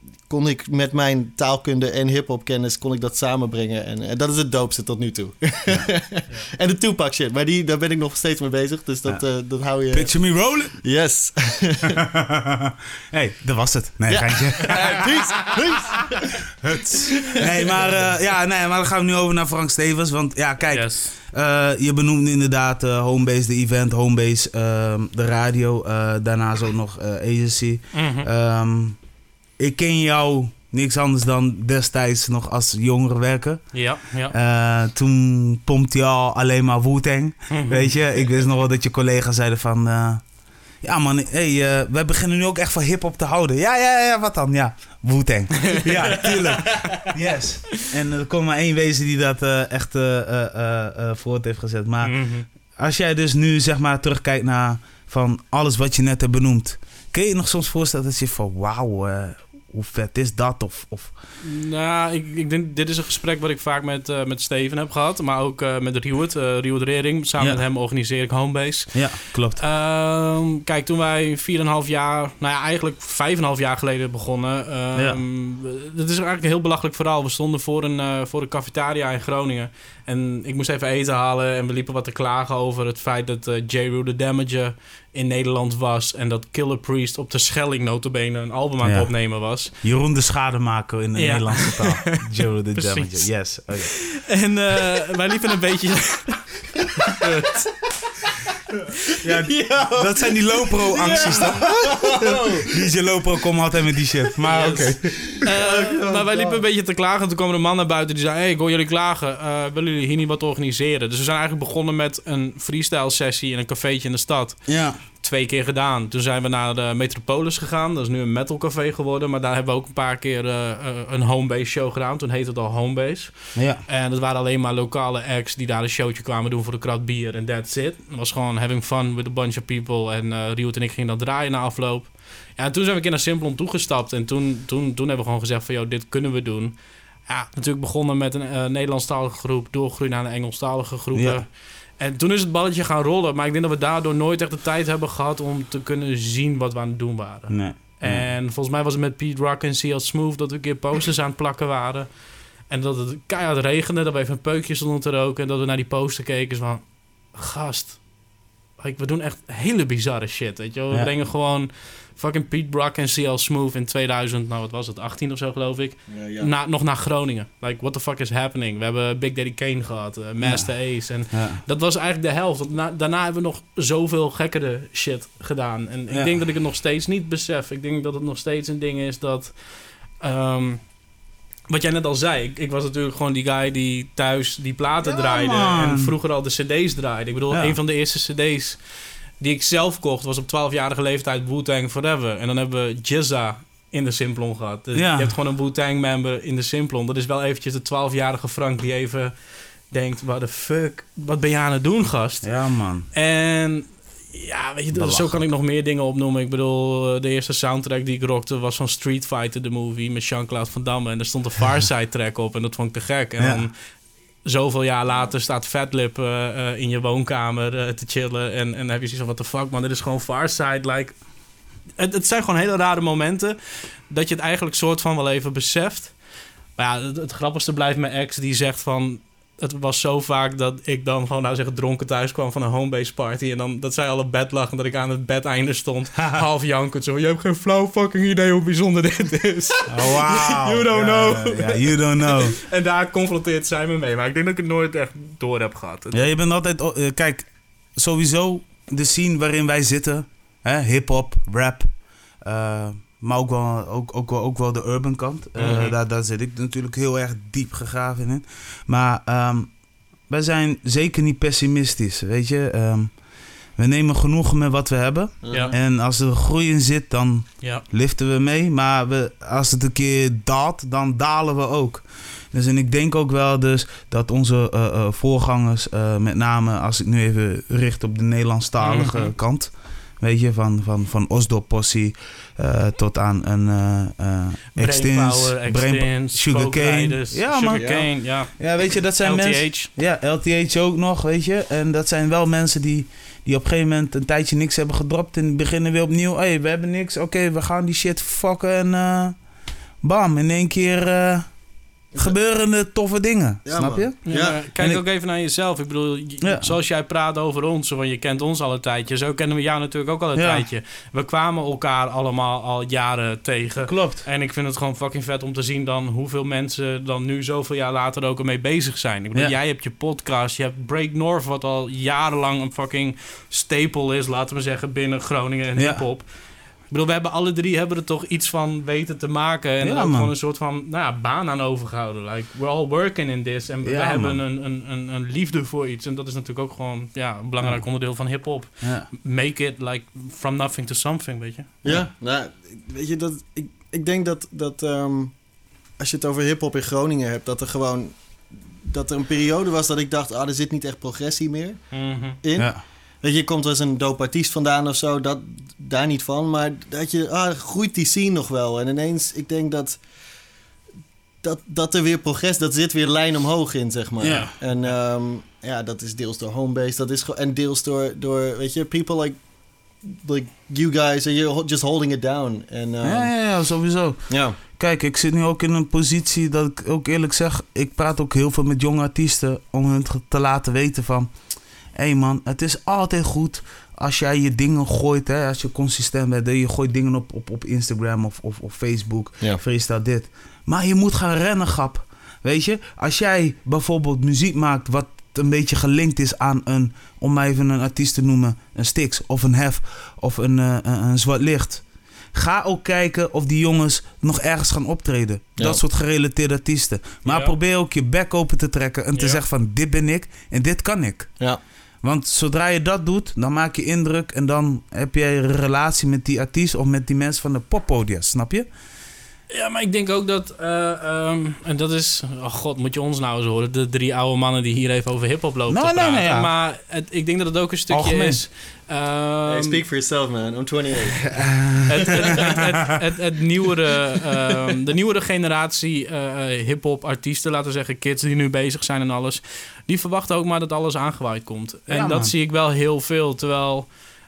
kon ik met mijn taalkunde en hip-hop kennis kon ik dat samenbrengen. En, en dat is het doopste tot nu toe. en de Tupac shit, maar die, daar ben ik nog steeds mee bezig. Dus dat, eh, dat hou je. Picture me rolling. Yes. hey, dat was het. Nee, Ja. geintje. peace, peace. Huts. Nee, maar, eh, ja, nee, maar dan gaan we nu over naar Frank Stevens. Want ja, kijk, Yes. eh, je benoemde inderdaad eh, Homebase, de event, Homebase, ehm, de radio. eh, daarnaast ook nog eh, agency. Ehm, ik ken jou niks anders dan destijds nog als jongere werker. ja, ja. Eh, toen pompte je al alleen maar Wu-Tang. Mhm. Weet je, ik wist nog wel dat je collega's zeiden van... eh, ja man, hey, eh, wij beginnen nu ook echt van hip-hop te houden. Ja, ja, ja, wat dan? Ja, Wu-Tang. ja, tuurlijk. Yes. En er kon maar één wezen die dat echt voort heeft gezet. Maar Mhm. als jij dus nu zeg maar terugkijkt naar van alles wat je net hebt benoemd... Kun je je nog soms voorstellen dat je van wauw, hoe vet is dat? Of, of Nou, ik, ik denk, dit is een gesprek wat ik vaak met, eh, met Steven heb gehad. Maar ook eh, met Riewert, uh, Riewert Rering. Samen Ja. met hem organiseer ik Homebase. ja, klopt. Ehm, kijk, toen wij 4,5 jaar, nou ja, eigenlijk 5,5 jaar geleden begonnen. ehm, Ja. Ja. opnemen was. Jeroen de Schademaker in de Ja. Nederlandse taal. Joe Precies. Damager. Yes. Oh. En eh, wij liepen een beetje... Ja, dat zijn die Lopro-acties toch? DJ Lopro komt altijd met die shit. Maar oké. Eh, maar wij liepen een beetje te klagen. En toen kwam er een man naar buiten die zei... Hey, ik hoor jullie klagen. Eh, willen jullie hier niet wat organiseren? Dus we zijn eigenlijk begonnen met een freestyle sessie... in een cafeetje in de stad. Ja. Twee keer gedaan. Toen zijn we naar de Metropolis gegaan. Dat is nu een metalcafé geworden. Maar daar hebben we ook een paar keer eh, eh, een homebase show gedaan. Toen heette het al Homebase. Ja. En dat waren alleen maar lokale acts die daar een showtje kwamen doen voor de krat bier. En that's it. Het was gewoon having fun with a bunch of people. En eh Riot en ik gingen dat draaien na afloop. Ja, en toen zijn we een keer naar Simplon toegestapt. En toen, toen, toen hebben we gewoon gezegd van, joh, dit kunnen we doen. Ja, natuurlijk begonnen met een Nederlandstalige groep. Doorgroeien naar een Engelstalige groepen. Ja. En toen is het balletje gaan rollen. Maar ik denk dat we daardoor nooit echt de tijd hebben gehad om te kunnen zien wat we aan het doen waren. Nee. En volgens mij was het met Pete Rock en CL Smooth dat we een keer posters aan het plakken waren. En dat het keihard regende, dat we even een peukje stonden te roken. En dat we naar die poster keken van... Gast, we doen echt hele bizarre shit, weet je wel. We Ja. brengen gewoon fucking Pete Brock en CL Smooth in 2000... Nou, wat was het? 18 of zo, geloof ik. Na, nog naar Groningen. Like, what the fuck is happening? We hebben Big Daddy Kane gehad, eh, Master Ace. En Ja. dat was eigenlijk de helft. Want na- daarna hebben we nog zoveel gekkere shit gedaan. En ik Ja. denk dat ik het nog steeds niet besef. Ik denk dat het nog steeds een ding is dat... ehm, wat jij net al zei. Ik, ik was natuurlijk gewoon die guy die thuis die platen Ja, draaide. man. En vroeger al de cd's draaide. Ik bedoel, Ja. een van de eerste cd's die ik zelf kocht... was op 12-jarige leeftijd Wu-Tang Forever. En dan hebben we Jizza in de Simplon gehad. Dus Ja. Je hebt gewoon een Wu-Tang member in de Simplon. Dat is wel eventjes de 12-jarige Frank die even denkt... What the fuck, wat ben je aan het doen, gast? ja, man. En ja, weet je, zo kan ik nog meer dingen opnoemen. Ik bedoel, eh, de eerste soundtrack die ik rockte was van Street Fighter, de movie, met Jean-Claude Van Damme. En er stond een Farside track op en dat vond ik te gek. En Ja. dan zoveel jaar later staat Fatlip eh, eh, in je woonkamer eh, te chillen. En, en dan heb je zoiets van, what the fuck man, dit is gewoon Farside. Like, het, het zijn gewoon hele rare momenten dat je het eigenlijk soort van wel even beseft. Maar ja, het, het grappigste blijft mijn ex die zegt van... Het was zo vaak dat ik dan gewoon, nou zeggen, dronken thuis kwam van een homebase party. En dan dat zij al op bed lag en dat ik aan het bedeinde stond. half jankend zo. Je hebt geen flauw fucking idee hoe bijzonder dit is. Oh, wow. You don't know. You don't know. en daar confronteert zij me mee. Maar ik denk dat ik het nooit echt door heb gehad. Ja, je bent altijd... oh, eh, kijk, sowieso de scene waarin wij zitten. hè, Hip-hop, rap. eh, maar ook wel, ook, ook, wel, ook wel de urban kant. Eh, Mhm. daar, daar zit ik natuurlijk heel erg diep gegraven in. Maar ehm, wij zijn zeker niet pessimistisch, weet je. Ehm, we nemen genoegen met wat we hebben. Ja. En als er groei in zit, dan Ja. liften we mee. Maar we, als het een keer daalt, dan dalen we ook. Dus en ik denk ook wel dus dat onze eh, eh, voorgangers, met name als ik nu even richt op de Nederlandstalige Mhm. kant, weet je, van, van, van Osdorp Possie eh, tot aan een eh Extins, Sugarcane. Ja, man. Sugarcane, ja. Ja, weet je, dat zijn mensen. LTH. Ja, LTH ook nog, weet je. En dat zijn wel mensen die, die op een gegeven moment een tijdje niks hebben gedropt en beginnen weer opnieuw. Hé, hey, we hebben niks. Oké, we gaan die shit fucken en... bam, in één keer gebeuren er toffe dingen. Ja, snap man. je? Ja, Kijk ik- ook even naar jezelf. Ik bedoel, Ja. zoals jij praat over ons, want je kent ons al een tijdje. Zo kennen we jou natuurlijk ook al een Ja. tijdje. We kwamen elkaar allemaal al jaren tegen. Klopt. En ik vind het gewoon fucking vet om te zien dan hoeveel mensen dan nu zoveel jaar later ook ermee bezig zijn. Ik bedoel, Ja. jij hebt je podcast, je hebt Break North, wat al jarenlang een fucking staple is, laten we zeggen, binnen Groningen en Ja. hip-hop. Ik bedoel, we hebben alle drie hebben er toch iets van weten te maken. En Ja, ook gewoon een soort van nou ja, baan aan overgehouden. Like, we're all working in this. En we Ja, hebben een, een, een, een liefde voor iets. En dat is natuurlijk ook gewoon ja, een belangrijk Ja. onderdeel van hip-hop. Ja. Make it like from nothing to something, weet je? Ja, nou, weet je, dat, ik, ik denk dat, dat ehm, als je het over hip-hop in Groningen hebt, dat er gewoon. Dat er een periode was dat ik dacht, ah, er zit niet echt progressie meer Mhm. in. Ja. Weet je, komt eens een dope artiest vandaan of zo, dat, daar niet van. Maar dat je, ah, groeit die scene nog wel. En ineens, ik denk dat, dat, dat er weer progress, dat zit weer lijn omhoog in, zeg maar. En ehm, ja, dat is deels door homebase, dat is gewoon, en deels door, door, weet je, people like, like you guys, are you just holding it down. En ehm, Ja, ja, ja, sowieso. ja. Kijk, ik zit nu ook in een positie dat ik ook eerlijk zeg, ik praat ook heel veel met jonge artiesten om hun te- te laten weten van, hey man, het is altijd goed als jij je dingen gooit, hè, als je consistent bent, je gooit dingen op, op, op Instagram of, of, of Facebook, Ja. freestyle dit. Maar je moet gaan rennen, grap. Weet je, als jij bijvoorbeeld muziek maakt wat een beetje gelinkt is aan een, om maar even een artiest te noemen, een Stix of een Hef of een, eh, een, een Zwart Licht. Ga ook kijken of die jongens nog ergens gaan optreden. Ja. Dat soort gerelateerde artiesten. Maar Ja. probeer ook je bek open te trekken en te zeggen van dit ben ik en dit kan ik. Ja. Want zodra je dat doet, dan maak je indruk en dan heb je een relatie met die artiest of met die mensen van de poppodia, snap je? Ja, maar ik denk ook dat, eh, ehm, en dat is, oh god, moet je ons nou eens horen, de drie oude mannen die hier even over hip-hop lopen Nou, te nee, praten. nee, ja. Maar het, ik denk dat het ook een stukje Algemeen. is. ehm, Hey, speak for yourself, man. I'm 28. het, het, het, het, nieuwere, ehm, de nieuwere generatie eh, eh, hip-hop artiesten, laten we zeggen, kids die nu bezig zijn en alles, die verwachten ook maar dat alles aangewaaid komt. En Ja, dat man. zie ik wel heel veel. Terwijl eh,